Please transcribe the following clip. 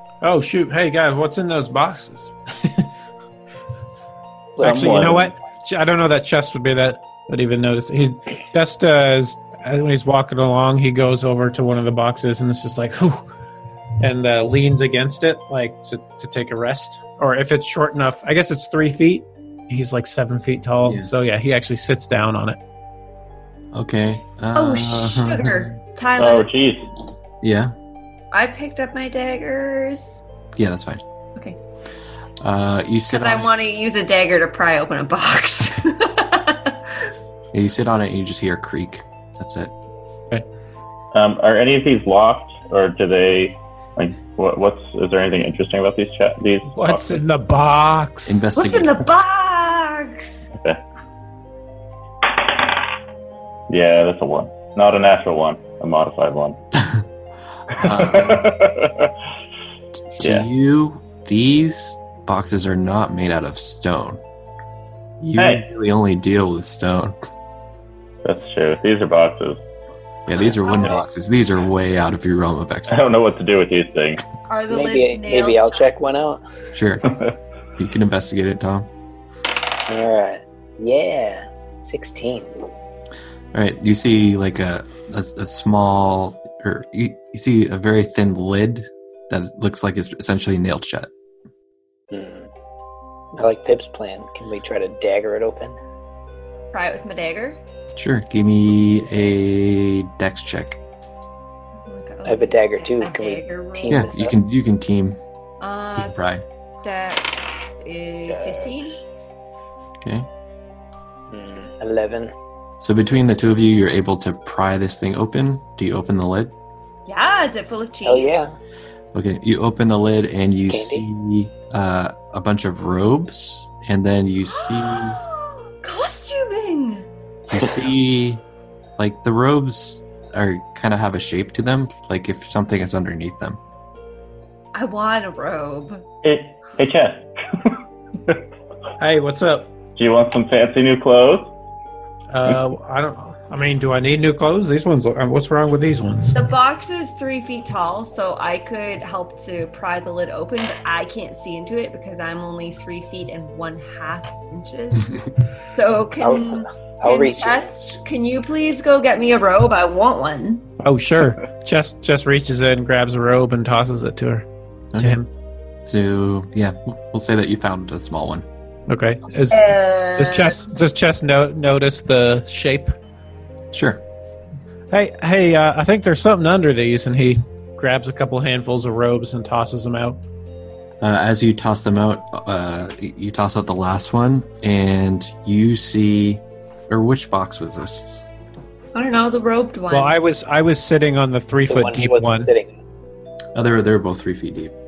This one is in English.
Oh shoot! Hey guys, what's in those boxes? Actually, you know what? Ch- I don't know that Chest would be that would even notice. He just uh, is, uh, when he's walking along, he goes over to one of the boxes and it's just like, whew, and uh, leans against it like to, to take a rest. Or if it's short enough, I guess it's three feet. He's like seven feet tall, Yeah. so yeah, he actually sits down on it. okay Oh, uh, sugar. Oh, Tyler, jeez. yeah I picked up my daggers yeah that's fine Okay. uh, you sit because I on want to use a dagger to pry open a box. it, you sit on it and you just hear a creak that's it Um, are any of these locked, or do they? Like, what, what's? Is there anything interesting about these? Cha- these? What's in the box? What's investigate in the box? Yeah, that's a one. Not a natural one. A modified one. Um, To Yeah. you, these boxes are not made out of stone. You Hey. really only deal with stone. that's true. These are boxes. Yeah, these are wooden Okay. boxes. These are way out of your realm of I expertise. don't know what to do with these things. Are the Maybe lids nailed? maybe I'll shut? check one out. Sure, you can investigate it, Tom. All right. Yeah. Sixteen. All right, you see like a a, a small, or you, you see a very thin lid that looks like it's essentially nailed shut. Hmm. I like Pip's plan. Can we try to dagger it open? Pry it with my dagger. Sure, give me a dex check. I have a dagger too. A Can we dagger roll. team Yeah, this you up? can you can team. You Uh, can pry. dex is fifteen. Okay. Hmm, Eleven. So between the two of you, you're able to pry this thing open. Do you open the lid? Yeah, is it full of cheese? Oh yeah. Okay, you open the lid and you Candy? see uh, a bunch of robes, and then you see Costuming. you see like the robes are kind of have a shape to them, like if something is underneath them. I want a robe. Hey, hey, Chess. Hey, what's up? Do you want some fancy new clothes? Uh, I don't. I mean, do I need new clothes? These ones. look- What's wrong with these ones? The box is three feet tall, so I could help to pry the lid open, but I can't see into it because I'm only three feet and one half inches. so can I'll, I'll can reach it. Chest, can you please go get me a robe? I want one. Oh, sure. Jess just reaches in, grabs a robe, and tosses it to her. To Okay. him. So yeah, we'll say that you found a small one. Okay. Is, does Chess does Chess no, notice the shape? Sure. Hey, hey, uh, I think there's something under these, and he grabs a couple handfuls of robes and tosses them out. Uh, as you toss them out, uh, you toss out the last one, and you see, or which box was this? I don't know the robed one. Well, I was I was sitting on the three The foot one he deep wasn't one. sitting. Oh, they're they're both three feet deep.